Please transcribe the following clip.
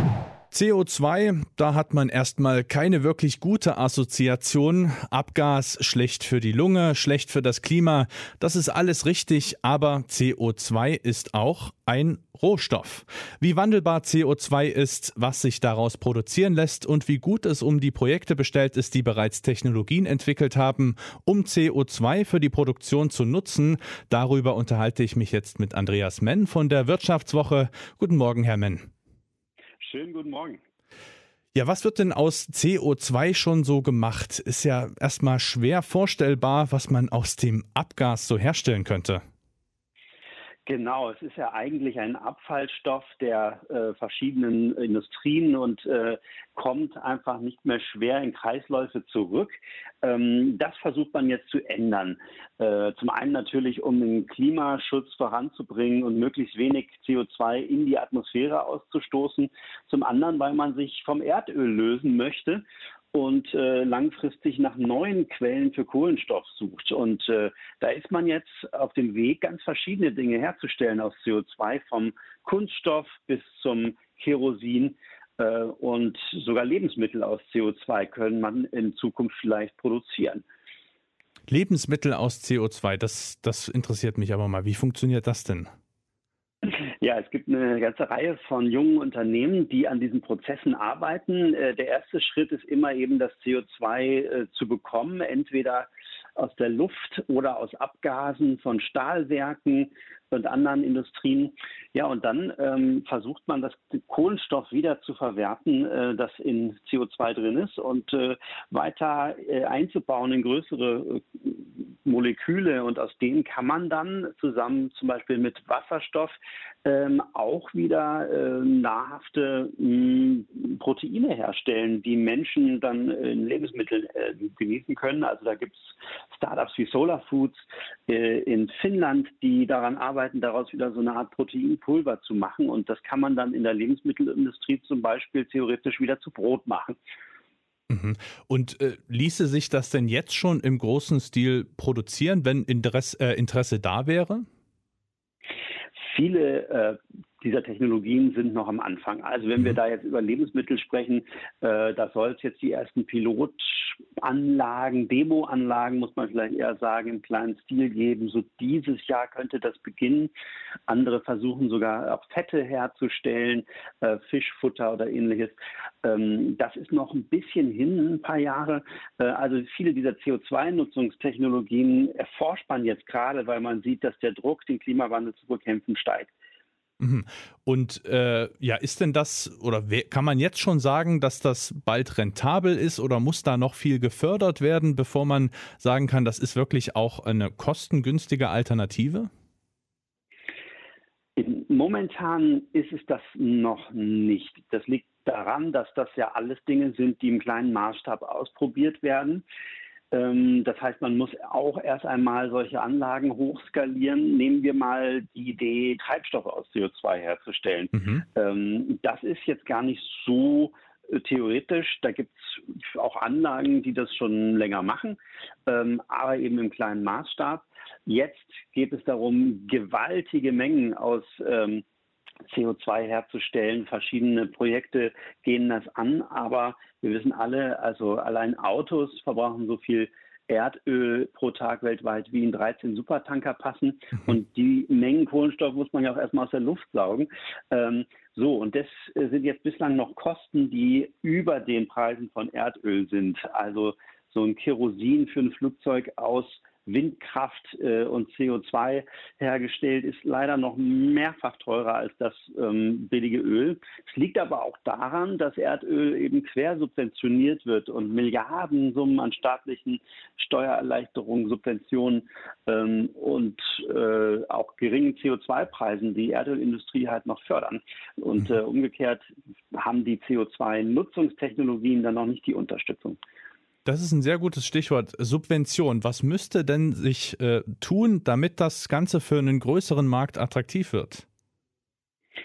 CO2, da hat man erstmal keine wirklich gute Assoziation. Abgas schlecht für die Lunge, schlecht für das Klima. Das ist alles richtig, aber CO2 ist auch ein Rohstoff. Wie wandelbar CO2 ist, was sich daraus produzieren lässt und wie gut es um die Projekte bestellt ist, die bereits Technologien entwickelt haben, um CO2 für die Produktion zu nutzen, darüber unterhalte ich mich jetzt mit Andreas Menn von der Wirtschaftswoche. Guten Morgen, Herr Menn. Schönen guten Morgen. Ja, was wird denn aus CO2 schon so gemacht? Ist ja erstmal schwer vorstellbar, was man aus dem Abgas so herstellen könnte. Genau, es ist ja eigentlich ein Abfallstoff der äh, verschiedenen Industrien und äh, kommt einfach nicht mehr schwer in Kreisläufe zurück. Ähm, das versucht man jetzt zu ändern. Äh, zum einen natürlich, um den Klimaschutz voranzubringen und möglichst wenig CO2 in die Atmosphäre auszustoßen. Zum anderen, weil man sich vom Erdöl lösen möchte und äh, langfristig nach neuen Quellen für Kohlenstoff sucht. Und äh, da ist man jetzt auf dem Weg, ganz verschiedene Dinge herzustellen aus CO2, vom Kunststoff bis zum Kerosin. Äh, und sogar Lebensmittel aus CO2 können man in Zukunft vielleicht produzieren. Lebensmittel aus CO2, das, das interessiert mich aber mal. Wie funktioniert das denn? Ja, es gibt eine ganze Reihe von jungen Unternehmen, die an diesen Prozessen arbeiten. Äh, der erste Schritt ist immer eben das CO2 äh, zu bekommen, entweder aus der Luft oder aus Abgasen von Stahlwerken und anderen Industrien. Ja, und dann ähm, versucht man, das Kohlenstoff wieder zu verwerten, äh, das in CO2 drin ist und äh, weiter äh, einzubauen in größere äh, Moleküle. Und aus denen kann man dann zusammen zum Beispiel mit Wasserstoff ähm, auch wieder äh, nahrhafte mh, Proteine herstellen, die Menschen dann in Lebensmitteln äh, genießen können. Also da gibt es Startups wie Solar Foods in Finnland, die daran arbeiten, arbeiten, daraus wieder so eine Art Proteinpulver zu machen. Und das kann man dann in der Lebensmittelindustrie zum Beispiel theoretisch wieder zu Brot machen. Mhm. Und äh, ließe sich das denn jetzt schon im großen Stil produzieren, wenn Interesse, äh, Interesse da wäre? Viele äh, dieser Technologien sind noch am Anfang. Also wenn wir mhm. da jetzt über Lebensmittel sprechen, äh, da soll es jetzt die ersten Pilotanlagen, Demoanlagen, muss man vielleicht eher sagen, im kleinen Stil geben. So dieses Jahr könnte das beginnen. Andere versuchen sogar auch Fette herzustellen, äh, Fischfutter oder ähnliches. Ähm, das ist noch ein bisschen hin, ein paar Jahre. Äh, also viele dieser CO2-Nutzungstechnologien erforscht man jetzt gerade, weil man sieht, dass der Druck, den Klimawandel zu bekämpfen, steigt. Mhm. Und äh, ja, ist denn das oder kann man jetzt schon sagen, dass das bald rentabel ist oder muss da noch viel gefördert werden, bevor man sagen kann, das ist wirklich auch eine kostengünstige Alternative? Momentan ist es das noch nicht. Das liegt daran, dass das ja alles Dinge sind, die im kleinen Maßstab ausprobiert werden. Ähm, das heißt, man muss auch erst einmal solche Anlagen hochskalieren. Nehmen wir mal die Idee, Treibstoff aus CO2 herzustellen. Mhm. Ähm, das ist jetzt gar nicht so äh, theoretisch. Da gibt es auch Anlagen, die das schon länger machen, ähm, aber eben im kleinen Maßstab. Jetzt geht es darum, gewaltige Mengen aus CO2 herzustellen. Verschiedene Projekte gehen das an, aber wir wissen alle, also allein Autos verbrauchen so viel Erdöl pro Tag weltweit wie in 13 Supertanker passen. Mhm. Und die Mengen Kohlenstoff muss man ja auch erstmal aus der Luft saugen. Ähm, so, und das sind jetzt bislang noch Kosten, die über den Preisen von Erdöl sind. Also so ein Kerosin für ein Flugzeug aus Windkraft äh, und CO2 hergestellt, ist leider noch mehrfach teurer als das ähm, billige Öl. Es liegt aber auch daran, dass Erdöl eben quersubventioniert wird und Milliardensummen an staatlichen Steuererleichterungen, Subventionen ähm, und äh, auch geringen CO2-Preisen die Erdölindustrie halt noch fördern. Und mhm. äh, umgekehrt haben die CO2-Nutzungstechnologien dann noch nicht die Unterstützung. Das ist ein sehr gutes Stichwort. Subvention. Was müsste denn sich äh, tun, damit das Ganze für einen größeren Markt attraktiv wird?